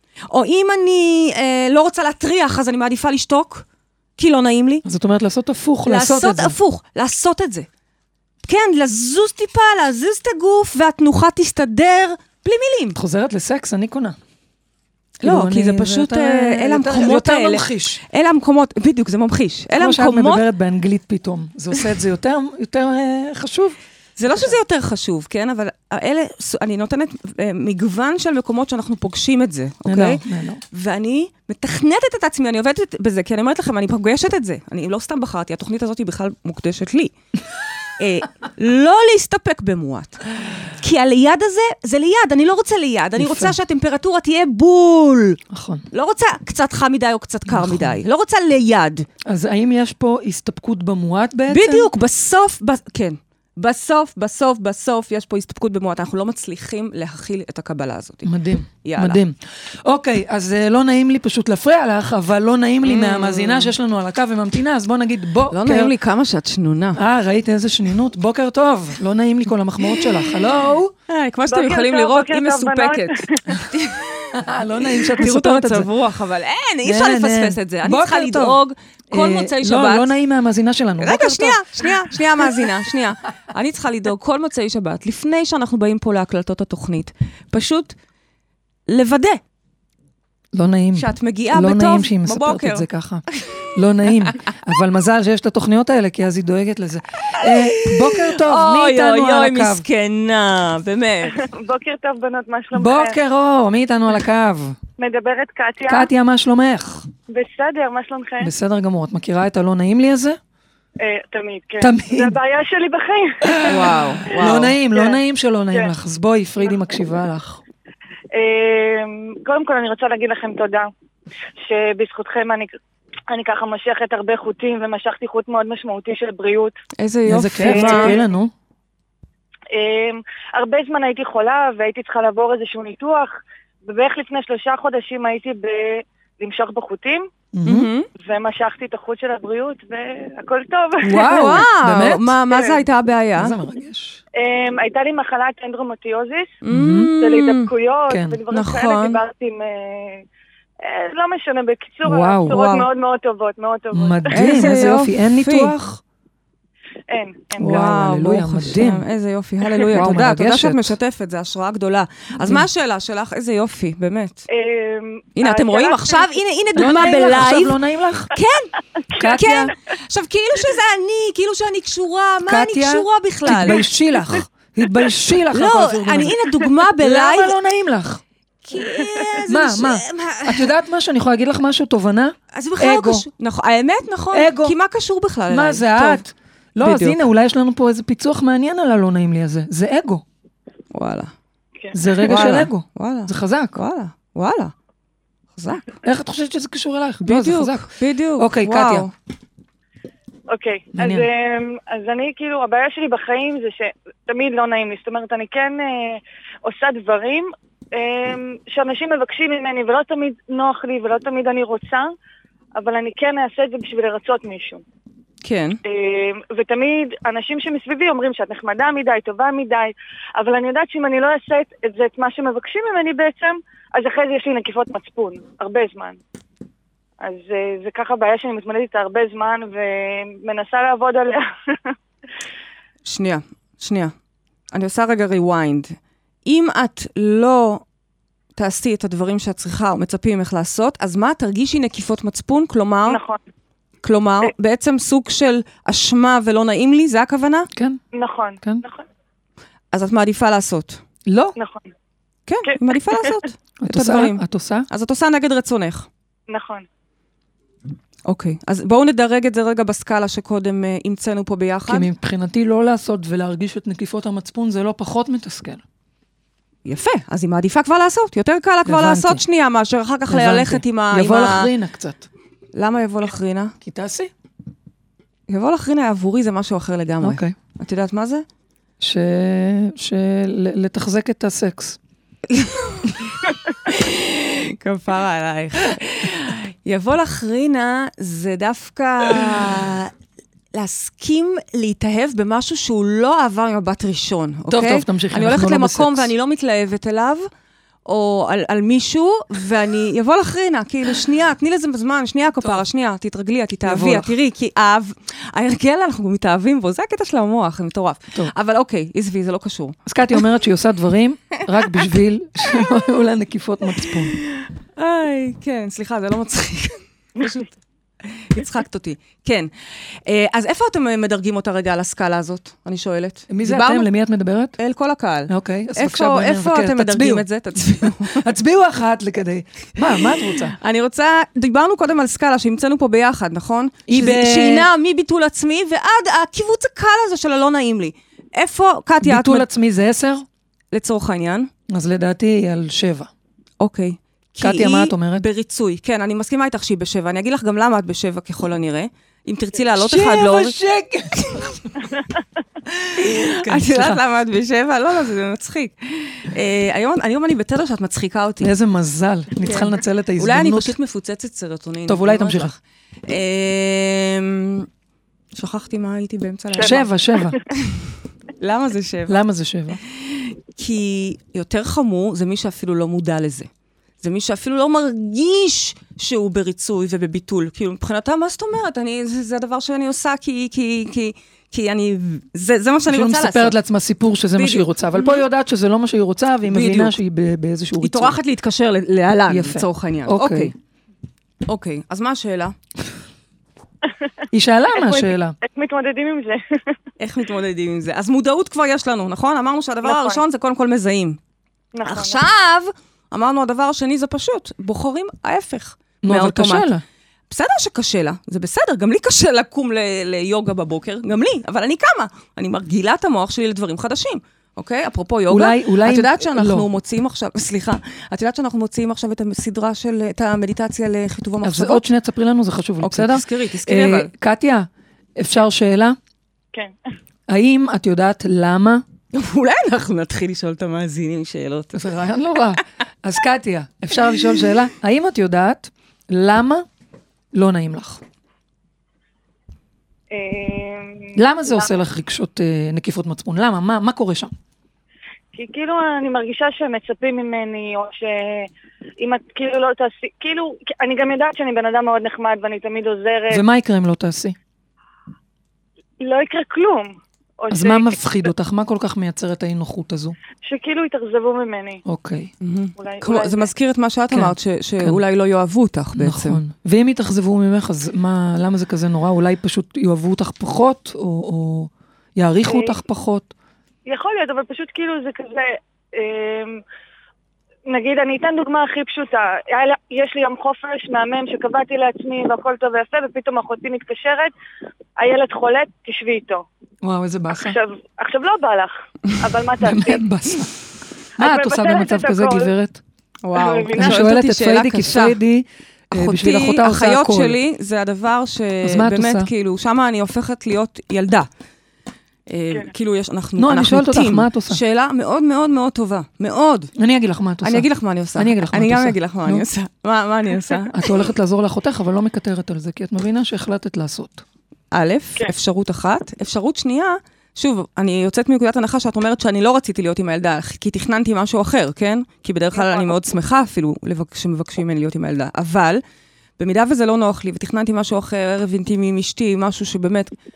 או אם אני אה, לא רוצה להטריח אז אני מעדיפה לשתוק כי לא נעים לי, זאת אומרת, לעשות הפוך, לעשות את לעשות זה. הפוך, לעשות את זה. כן, לזוז טיפה, להזיז את הגוף, והתנוחה תסתדר, בלי מילים. את חוזרת לסקס, אני קונה. לא, כאילו, כי זה אני- פשוט, יותר- אה, אלה יותר- המקומות יותר האלה. ממחיש. אלה המקומות, בדיוק, זה ממחיש. אלה כמו שאת המקומות, מדברת באנגלית פתאום. זה עושה את זה יותר, יותר אה, חשוב. זה לא שזה יותר חשוב, כן? אבל אלה, אני נותנת אה, מגוון של מקומות שאנחנו פוגשים את זה, נהדר, אוקיי? נהדר. ואני מתכנתת את עצמי, אני עובדת בזה, כי אני אומרת לכם, אני פוגשת את זה. אני לא סתם בחרתי, התוכנית הזאת היא בכלל מוקדשת לי. אה, לא להסתפק במועט. כי הליד הזה, זה ליד, אני לא רוצה ליד, אני יפה. רוצה שהטמפרטורה תהיה בול. נכון. לא רוצה קצת חם מדי או קצת קר מדי, לא רוצה ליד. אז האם יש פה הסתפקות במועט בעצם? בדיוק, בסוף, ב... כן. בסוף, בסוף, בסוף, יש פה הסתפקות במועט. אנחנו לא מצליחים להכיל את הקבלה הזאת. מדהים, יאללה. מדהים. אוקיי, אז אה, לא נעים לי פשוט להפריע לך, אבל לא נעים Mm. לי מהמאזינה שיש לנו על הקו וממתינה, אז בוא נגיד בוקר. לא כן. כמה שאת שנונה. אה, ראית איזה שנינות? בוקר טוב. לא נעים לי כל המחמאות שלך, הלו? היי, אה, כמו שאתם בוקר יכולים טוב, לראות, בוקר היא טוב, מסופקת. אה, לא נעים שאת תראו את מספרת את זה. המצב רוח, אבל אין, אי אפשר אין, לפספס אין. את זה. אני בוקר צריכה טוב. לדאוג כל אה, מוצאי לא, לא שבת. נעים מהמאזינה שלנו. בוקר רגע, שנייה, טוב. שנייה, שנייה, מאזינה, שנייה. אני צריכה לדאוג כל מוצאי שבת, לפני שאנחנו באים פה להקלטות התוכנית, פשוט לוודא לא נעים. שאת מגיעה לא בטוב נעים שהיא מספרת בבוקר. את זה ככה. לא נעים. אבל מזל שיש את התוכניות האלה, כי אז היא דואגת לזה. אה, בוקר טוב, מי איתנו על אוי, אוי, הקו? מסכנה, באמת. בוקר טוב, בנות, מה שלומכם? בוקר אור, מי איתנו על הקו? מדברת קטיה. קטיה, מה שלומך? בסדר, מה שלומכם? בסדר גמור, את מכירה את הלא נעים לי הזה? אה, תמיד, כן. תמיד. זה הבעיה שלי בחיים. וואו, וואו. לא נעים, לא כן. נעים שלא נעים כן. לך. אז בואי, פרידי מקשיבה לך. אה, קודם כל, אני רוצה להגיד לכם תודה, שבזכותכם אני... אני ככה מושכת הרבה חוטים, ומשכתי חוט מאוד משמעותי של בריאות. איזה איזה יופי. כיף, כאילו- תספרי לנו. אמ, הרבה זמן הייתי חולה, והייתי צריכה לעבור איזשהו ניתוח, ובערך לפני שלושה חודשים הייתי ב... למשוך בחוטים, מהמם. ומשכתי את החוט של הבריאות, והכל טוב. וואו, באמת? מה- מה זה כן. הייתה הבעיה? מה זה מרגש? אמ, הייתה לי מחלת אנדרומטיוזיס, מהמם. של התדבקויות, כן, ודברים Mm, נכון. כאלה דיברתי עם... אה, אה, לא משנה, בקיצור, וואו, הבשורות וואו. מאוד מאוד טובות, מאוד טובות. מדהים, איזה איזה יופי. אין יופי. ניתוח? אין, אין. וואו, הללויה, ברוך השם, מדהים. איזה יופי, הללויה, וואו, תודה, תודה מרגשת. שאת משתפת, זו השראה גדולה. אז מה השאלה שלך? איזה יופי, באמת. אמ, הנה, אתם השאלה רואים שלי- עכשיו, הנה, הנה לא דוגמה נעים לך, עכשיו בלייב. לא נעים לך? כן, קטיה, כן. עכשיו, כאילו שזה אני, כאילו שאני קשורה, מה אני קטיה, קשורה בכלל? תתביישי לך. תתביישי לך. על כל לא, הפרגון אני, הזה. הנה דוגמה בלייב. למה לא נעים לך? כי, אה, זה מה, מש- מה? את יודעת משהו? אני יכולה להגיד לך משהו? תובנה? אז זה בכלל לא אגו. קשור. נכון, האמת, נכון. אגו. כי מה קשור בכלל אליי? מה זה טוב, את? לא, אז בדיוק. הנה, אולי יש לנו פה איזה פיצוח מעניין על הלא נעים לי הזה. זה אגו. וואלה. זה רגע של וואלה, אגו. וואלה. זה חזק. וואלה. וואלה. חזק. איך את חושבת שזה קשור אלייך? לא, זה בדיוק, חזק. בדיוק. אוקיי, וואו. קטיה. אוקיי, אז, מעניין. אמ, אז אני כאילו, הבעיה שלי בחיים זה שתמיד לא נעים לי. זאת אומרת, אני כן אה, עושה דברים אמ, שאנשים מבקשים ממני, ולא תמיד נוח לי, ולא תמיד אני רוצה, אבל אני כן אעשה את זה בשביל לרצות מישהו. כן. אמ, ותמיד אנשים שמסביבי אומרים שאת נחמדה מדי, טובה מדי, אבל אני יודעת שאם אני לא אעשה את- את זה, את מה שמבקשים ממני בעצם, אז אחרי זה יש לי נקיפות מצפון, הרבה זמן. אז אה, זה ככה בעיה שאני מתמודדת איתה הרבה זמן ומנסה לעבוד עליה. שנייה, שנייה. אני עושה רגע rewind. אם את לא תעשי את הדברים שאת צריכה או מצפים ממך לעשות, אז מה, תרגישי נקיפות מצפון? כלומר, נכון, כלומר, אה. בעצם סוג של אשמה ולא נעים לי, זה הכוונה? כן. נכון, כן. נכון, אז את מעדיפה לעשות. לא. נכון, כן, כן. היא מעדיפה לעשות את את עושה? הדברים. את עושה? אז את עושה נגד רצונך. נכון. אוקיי, אז בואו נדרג את זה רגע בסקאלה שקודם אה, המצאנו פה ביחד. כי מבחינתי לא לעשות ולהרגיש את נקיפות המצפון זה לא פחות מתסכל. יפה, אז היא מעדיפה כבר לעשות. יותר קל לה כבר הבנתי. לעשות שנייה מאשר אחר כך ללכת הבנתי. עם ה... עם יבוא ה- לך רינה קצת. למה יבוא לך רינה? כי תעשי. יבוא לך רינה עבורי זה משהו אחר לגמרי. אוקיי. את יודעת מה זה? לתחזק את הסקס. כפרה עלייך. יבוא לך רינה זה דווקא להסכים להתאהב במשהו שהוא לא עבר מבט ראשון, אוקיי? טוב, תמשיכי, אני אנחנו הולכת לא למקום בסקס. ואני לא מתלהבת אליו. או על, על מישהו, ואני, יבוא לך רינה, כאילו, שנייה, תני לזה זמן, שנייה, כפרה, שנייה, תתרגלי, את תתאהבי, יבוא את לך. תראי, כי אהב, ההרגל, אנחנו מתאהבים בו, זה הקטע של המוח, זה מטורף. טוב. אבל אוקיי, עזבי, זה לא קשור. אז קטי אומרת שהיא עושה דברים רק בשביל שלא יהיו לה נקיפות מצפון. היי, כן, סליחה, זה לא מצחיק. פשוט הצחקת אותי. כן. אה, אז איפה אתם אה, מדרגים אותה רגע על הסקאלה הזאת? אני שואלת. מי זה דיברנו- אתם? למי את מדברת? אל כל הקהל. אוקיי, אז בבקשה, איפה, בואי איפה נבקר. אתם תצביעו. מדרגים את זה? תצביעו. הצביעו אחת לכדי... מה, מה את רוצה? אני רוצה, דיברנו קודם על סקאלה שהמצאנו פה ביחד, נכון? היא שזה- ב- שהיא נעה מביטול עצמי ועד הקיבוץ הקל הזה של הלא נעים לי. איפה, קטיה, את ביטול מד- עצמי זה עשר? לצורך העניין? אז לדעתי היא על שבע. אוקיי. כי קטיה, מה את אומרת? היא בריצוי. כן, אני מסכימה איתך שהיא בשבע. אני אגיד לך גם למה את בשבע ככל הנראה. אם תרצי לעלות אחד לא... שבע שקל! כן, את סליחה. יודעת למה את בשבע? לא, לא, זה- זה מצחיק. אה, היום היום אני בתדר שאת מצחיקה אותי. איזה מזל, אני צריכה לנצל את כן. אולי אני ההזדמנות. פשוט מפוצצת סרטונין. טוב, אולי אני אומרת תמשיכי. לך. אמ, שכחתי מה הייתי באמצע הלילה. שבע, שבע. למה זה שבע? למה זה שבע? כי יותר חמור זה מי שאפילו לא מודע לזה. זה מי שאפילו לא מרגיש שהוא בריצוי ובביטול. כאילו, מבחינתה, מה זאת אומרת? אני, זה, זה הדבר שאני עושה כי, כי, כי, כי אני, זה, זה מה שאני פשוט רוצה לעשות. לא כאילו, מספרת לעצמה סיפור שזה מה שהיא בדיוק. Mm-hmm. רוצה, אבל פה היא יודעת שזה לא מה שהיא רוצה, והיא מבינה בדיוק. שהיא ב- באיזשהו היא ריצוי. טורחת להתקשר ל- להלן, יפה. לצורך העניין. אוקיי. אוקיי. אוקיי, אז מה השאלה? היא שאלה איך מה מת- השאלה. איך מתמודדים עם זה? איך מתמודדים עם זה? אז מודעות כבר יש לנו, נכון? אמרנו שהדבר נכון. הראשון זה קודם כל מזהים. נכון. עכשיו, אמרנו הדבר השני זה פשוט, בוחרים ההפך. נו, אבל מהאוטומט. קשה לה. בסדר שקשה לה, זה בסדר, גם לי קשה לקום ל- ליוגה בבוקר, גם לי, אבל אני קמה. אני מרגילה את המוח שלי לדברים חדשים, אוקיי? אפרופו יוגה, אולי- אולי- את יודעת שאנחנו לא. מוציאים עכשיו, סליחה, את יודעת שאנחנו מוציאים עכשיו את הסדרה של, את המדיטציה לחיטוב אז המחשבות? עוד שנייה תספרי לנו, זה חשוב לי, אוקיי, בסדר? תזכרי, תזכרי אה, אבל. קטיה, אפשר שאלה? כן. האם... האם את יודעת למה? אולי אנחנו נתחיל לשאול את המאזינים שאלות. זה רעיון לא רע. אז קטיה, אפשר לשאול שאלה? האם את יודעת למה לא נעים לך? אמ, למה זה עושה לך רגשות אה, נקיפות מצפון? למה? מה- מה קורה שם? כי כאילו אני מרגישה שמצפים ממני, או שאם את כאילו לא תעשי... כאילו, אני גם יודעת שאני בן אדם מאוד נחמד ואני תמיד עוזרת. ומה יקרה אם לא תעשי? לא יקרה כלום. או אז ש- מה מפחיד אותך? מה כל כך מייצר את האי נוחות הזו? שכאילו יתאכזבו ממני. אוקיי, אולי... כמו, אולי זה מזכיר את מה שאת כן, אמרת, ש- שאולי לא יאהבו אותך בעצם. נכון. ואם יתאכזבו ממך, אז מה, למה זה כזה נורא? אולי פשוט יאהבו אותך פחות, או- או יעריכו אה, אותך פחות? יכול להיות, אבל פשוט כאילו זה כזה... אמ, נגיד, אני אתן דוגמה הכי פשוטה. היה לה- יש לי יום חופש מהמם שקבעתי לעצמי והכל טוב ויפה, ופתאום אחותי מתקשרת, הילד חולה, תשבי איתו. וואו, איזה באסה. עכשיו, עכשיו לא בא לך, אבל מה תעשי? כן. באמת באסה. מה את את עושה מבטלת במצב את כזה, הכל. גברת? וואו, אני מבינה. אני שואלת שואלת אותי את שאלה פריידי, כי קשה. פריידי, אה, בשביל אחותה עושה אחיות הכל. שלי, זה הדבר אז מה את שבאמת, עושה? כאילו, שמה אני הופכת להיות ילדה. אה, כן. כאילו, יש, אנחנו, נו, אני אנחנו שואלת אותך, טים. מה את עושה? שאלה מאוד מאוד מאוד טובה, מאוד. אני אגיד לך מה את עושה. אני אגיד לך מה אני עושה. אני אגיד לך מה את אני גם עושה. אגיד לך מה נו. אני עושה. מה מה אני עושה? את הולכת לעזור לאחותך, אבל לא מקטרת על זה, כי את מבינה שהחלטת לעשות. א', כן. אפשרות אחת. אפשרות שנייה, שוב, אני יוצאת מנקודת הנחה שאת אומרת שאני לא רציתי להיות עם הילדה, כי תכננתי משהו אחר, כן? כי בדרך כלל נכון. אני מאוד שמחה אפילו לבק- שמבקשים ממני להיות עם הילדה. אבל, במידה וזה לא נוח לי, ותכננתי משהו אחר, ערב אינטימי עם אשתי, משהו שבאמת,